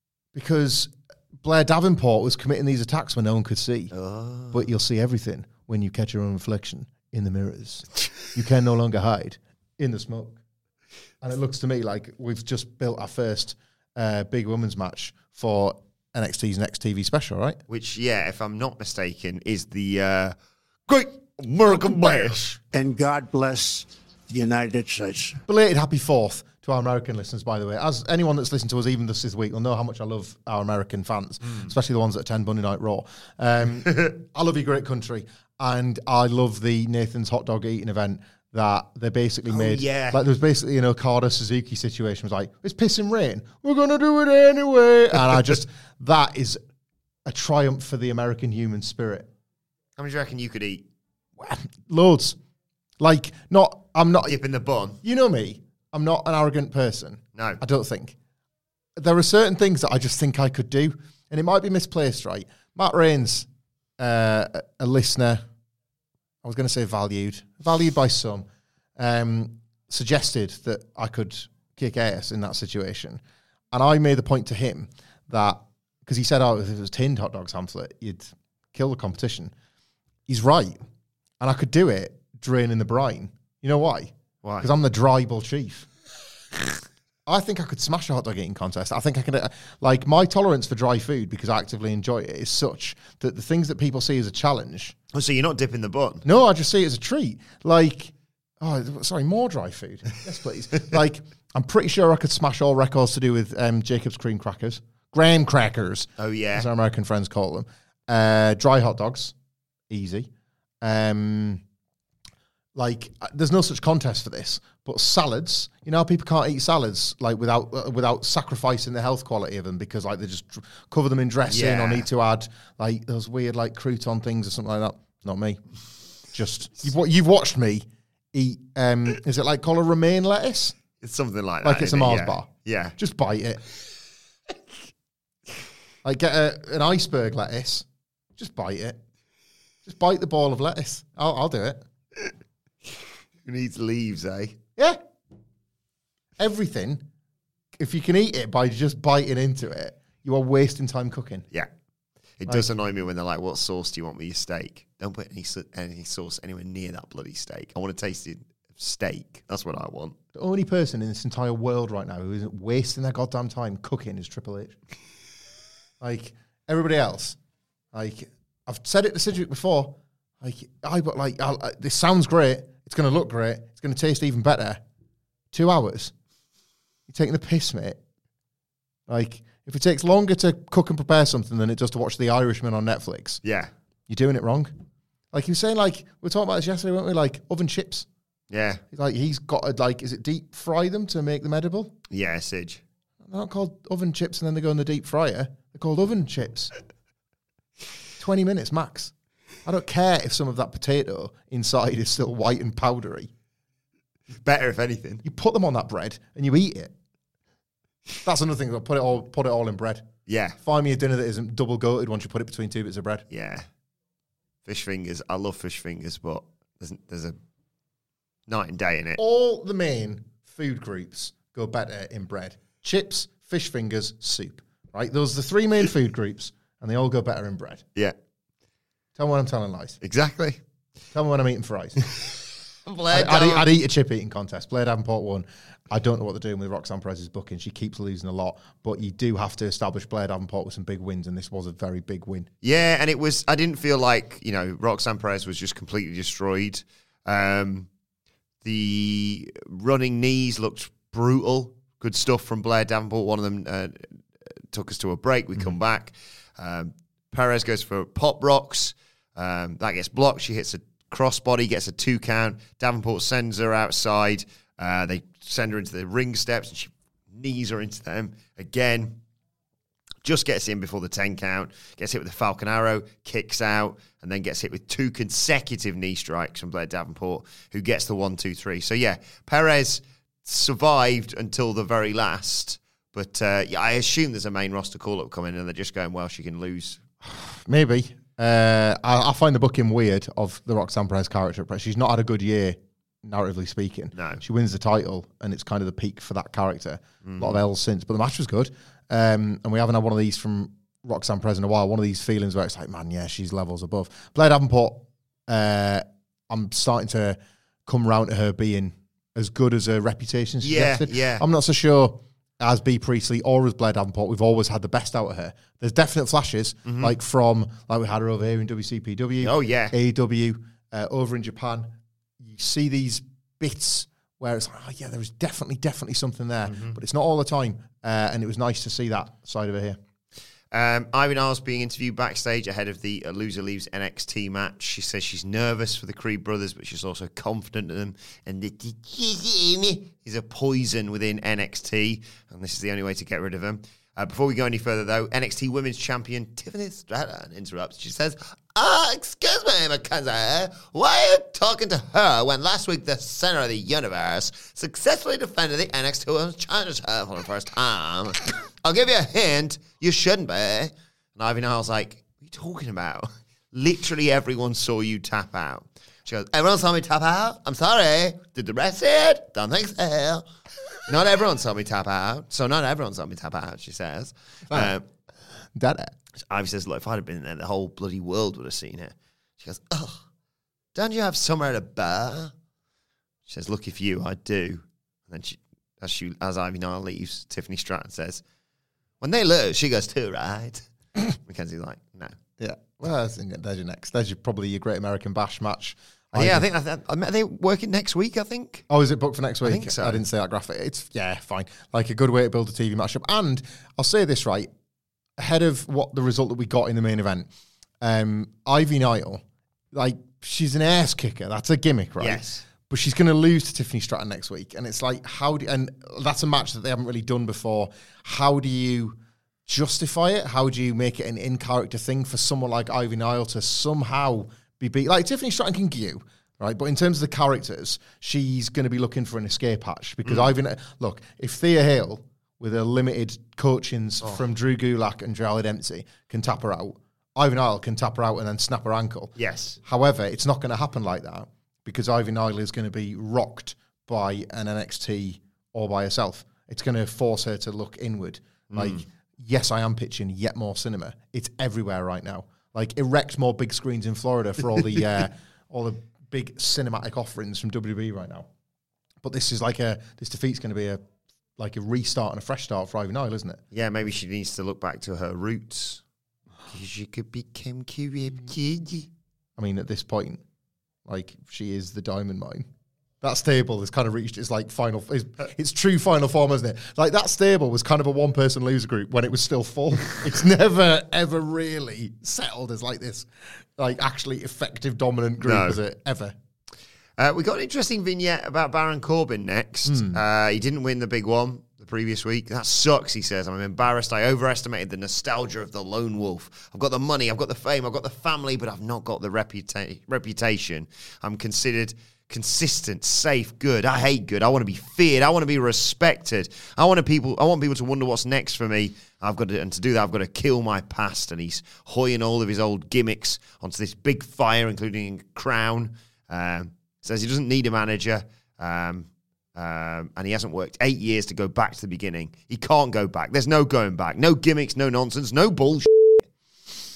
because Blair Davenport was committing these attacks when no one could see. But you'll see everything when you catch your own reflection in the mirrors. you can no longer hide in the smoke. And it looks to me like we've just built our first uh, big women's match for NXT's next TV special, right? Which, yeah, if I'm not mistaken, is the uh, Great American Bash. and God bless the United States. Belated happy fourth to our American listeners, by the way. As anyone that's listened to us even this this week will know how much I love our American fans, especially the ones that attend Monday Night Raw. Um, I love your great country, and I love the Nathan's hot dog eating event that they basically made. yeah. like there was basically an Okada Suzuki situation. It was like it's pissing rain, we're gonna do it anyway, and I just that is a triumph for the American human spirit. How many do you reckon you could eat? Loads, like not. I'm not. Dip in the bun. You know me. I'm not an arrogant person. No. I don't think. There are certain things that I just think I could do, and it might be misplaced, right? Matt Rains, uh, a- a listener, I was going to say valued, valued by some, um, suggested that I could kick ass in that situation. And I made the point to him that, because he said, oh, if it was tinned hot dogs pamphlet, you'd kill the competition. He's right. And I could do it draining the brine. You know why? Why? Because I'm the dry bull chief. I think I could smash a hot dog eating contest. I think I can, uh, like, my tolerance for dry food because I actively enjoy it is such that the things that people see as a challenge, Oh, so you're not dipping the bun? no, I just see it as a treat. Like, oh, sorry, more dry food. Yes, please. like, I'm pretty sure I could smash all records to do with um, Jacob's cream crackers, graham crackers, Oh, yeah. as our American friends call them. Uh, dry hot dogs, easy. Um, like, uh, there's no such contest for this. But salads, you know, how people can't eat salads like without uh, without sacrificing the health quality of them because like they just dr- cover them in dressing or need to add like those weird like crouton things or something like that. Not me. Just you've you've watched me eat. Um, is it like called a romaine lettuce? It's something like that Like it's a isn't it? Mars yeah. bar. Yeah. Just bite it. like get a, an iceberg lettuce. Just bite it. Just bite the ball of lettuce. I'll, I'll do it. Who needs leaves, eh? Yeah. Everything. If you can eat it by just biting into it, you are wasting time cooking. Yeah. It does annoy me when they're like, "What sauce do you want with your steak?" Don't put any sa- any sauce anywhere near that bloody steak. I want to taste it steak. That's what I want. The only person in this entire world right now who isn't wasting their goddamn time cooking is Triple H. like everybody else, like I've said it to Cedric before. Like I, but like I'll, uh, this sounds great. It's going to look great. It's going to taste even better. Two hours. You're taking the piss, mate. Like if it takes longer to cook and prepare something than it does to watch The Irishman on Netflix, Yeah. you're doing it wrong. Like you were saying, like we were talking about this yesterday, weren't we? Like oven chips. Yeah. Like he's got to like, is it deep fry them to make them edible? Yeah, Sidge. They're not called oven chips and then they go in the deep fryer. They're called oven chips. 20 minutes max. I don't care if some of that potato inside is still white and powdery. Better if anything. You put them on that bread and you eat it. That's another thing. Put it all, put it all in bread. Yeah. Find me a dinner that isn't double goated once you put it between two bits of bread. Yeah. Fish fingers. I love fish fingers, but there's there's a night and day in it. All the main food groups go better in bread: chips, fish fingers, soup. Right? Those are the three main food groups, and they all go better in bread. Yeah, Tell me when I'm telling lies. exactly. Tell me when I'm eating fries. Blade I'd, eat, I'd eat a chip eating contest. Blair Davenport won. I don't know what they're doing with Roxanne Perez's booking. She keeps losing a lot, but you do have to establish Blair Davenport with some big wins, and this was a very big win. Yeah, and it was. I didn't feel like you know Roxanne Perez was just completely destroyed. Um, the running knees looked brutal. Good stuff from Blair Davenport. One of them uh, took us to a break. We come back. Um, Perez goes for pop rocks. Um, that gets blocked. She hits a crossbody, gets a two count. Davenport sends her outside. Uh, they send her into the ring steps, and she knees her into them again just gets in before the 10 count, gets hit with the Falcon Arrow, kicks out, and then gets hit with two consecutive knee strikes from Blair Davenport, who gets the one, two, three. So, yeah, Perez survived until the very last. But uh, yeah, I assume there's a main roster call up coming, and they're just going, well, she can lose. Maybe. Uh, I, I find the booking weird of the Roxanne Perez character, she's not had a good year, narratively speaking. No. She wins the title, and it's kind of the peak for that character. A lot of L's since, but the match was good. Um, and we haven't had one of these from Roxanne Perez in a while. One of these feelings where it's like, man, yeah, she's levels above. Blair Davenport, uh, I'm starting to come round to her being as good as her reputation Yeah, yeah. I'm not so sure as Bea Priestley or as Blair Davenport, we've always had the best out of her. There's definite flashes, like from like we had her over here in WCPW. Mm-hmm. Oh, yeah. AEW uh, over in Japan. You see these bits where it's like, oh yeah, there is definitely, definitely something there, Mm-hmm. but it's not all the time. Uh, and it was nice to see that side of her here. Um, Ivy Nile being interviewed backstage ahead of the Loser Leaves NXT match. She says she's nervous for the Creed brothers, but she's also confident in them. And that is a poison within NXT, and this is the only way to get rid of them. Uh, before we go any further, though, NXT Women's Champion Tiffany Stratton interrupts. She says, Ah, excuse me, Mackenzie. Why are you talking to her when last week the center of the universe successfully defended the NXT Women's Championship for the first time? I'll give you a hint. You shouldn't be. And Ivy Nile was like, what are you talking about? Literally everyone saw you tap out. She goes, everyone saw me tap out? I'm sorry. Did the rest see it? Don't think so. not everyone saw me tap out. So not everyone saw me tap out, she says. Um, That Ivy says, look, if I'd have been there, the whole bloody world would have seen it. She goes, oh, don't you have somewhere to bar? She says, look, if you, I do. And then she, as she, as Ivy Nile leaves, Tiffany Stratton says, when they lose, she goes too, right? Mackenzie's like, no. yeah. Well, there's your next. There's your, probably your Great American Bash match. Oh, yeah, I think I, I, are they working next week. I think. Oh, is it booked for next week? think so. I didn't say that graphic. It's yeah, fine. Like a good way to build a TV matchup. And I'll say this right ahead of what the result that we got in the main event. Um, Ivy Nile, like she's an ass kicker. That's a gimmick, right? Yes. But she's going to lose to Tiffany Stratton next week, and it's like how do and that's a match that they haven't really done before. How do you justify it? How do you make it an in character thing for someone like Ivy Nile to somehow be beat? Like Tiffany Stratton can give you, right? But in terms of the characters, she's going to be looking for an escape hatch because Ivy. Look, if Thea Hale with a limited coachings from Drew Gulak and Charlie Dempsey can tap her out, Ivy Nile can tap her out and then snap her ankle. Yes. However, it's not going to happen like that because Ivy Nile is going to be rocked by an NXT or by herself. It's going to force her to look inward. Like, yes, I am pitching yet more cinema. It's everywhere right now. Like, erect more big screens in Florida for all the uh, all the big cinematic offerings from WWE right now. But this is like a this defeat's going to be a like a restart and a fresh start for Ivy Nile, isn't it? Yeah, maybe she needs to look back to her roots. She could become. I mean, at this point, like she is the diamond mine. That stable has kind of reached its like final, its, its true final form, isn't it? Like that stable was kind of a one-person loser group when it was still full. it's never ever really settled as like this, like actually effective dominant group No. as it ever. Uh, we got an interesting vignette about Baron Corbin next. Uh, he didn't win the big one the previous week. That sucks, he says. I'm embarrassed. I overestimated the nostalgia of the lone wolf. I've got the money, I've got the fame, I've got the family, but I've not got the reputa- reputation. I'm considered consistent, safe, good. I hate good. I want to be feared. I want to be respected. I want people. I want people to wonder what's next for me. I've got to, and to do that, I've got to kill my past. And he's hoying all of his old gimmicks onto this big fire, including crown. Um, says he doesn't need a manager. Um, um, and he hasn't worked eight years to go back to the beginning. He can't go back. There's no going back. No gimmicks, no nonsense, no bullshit.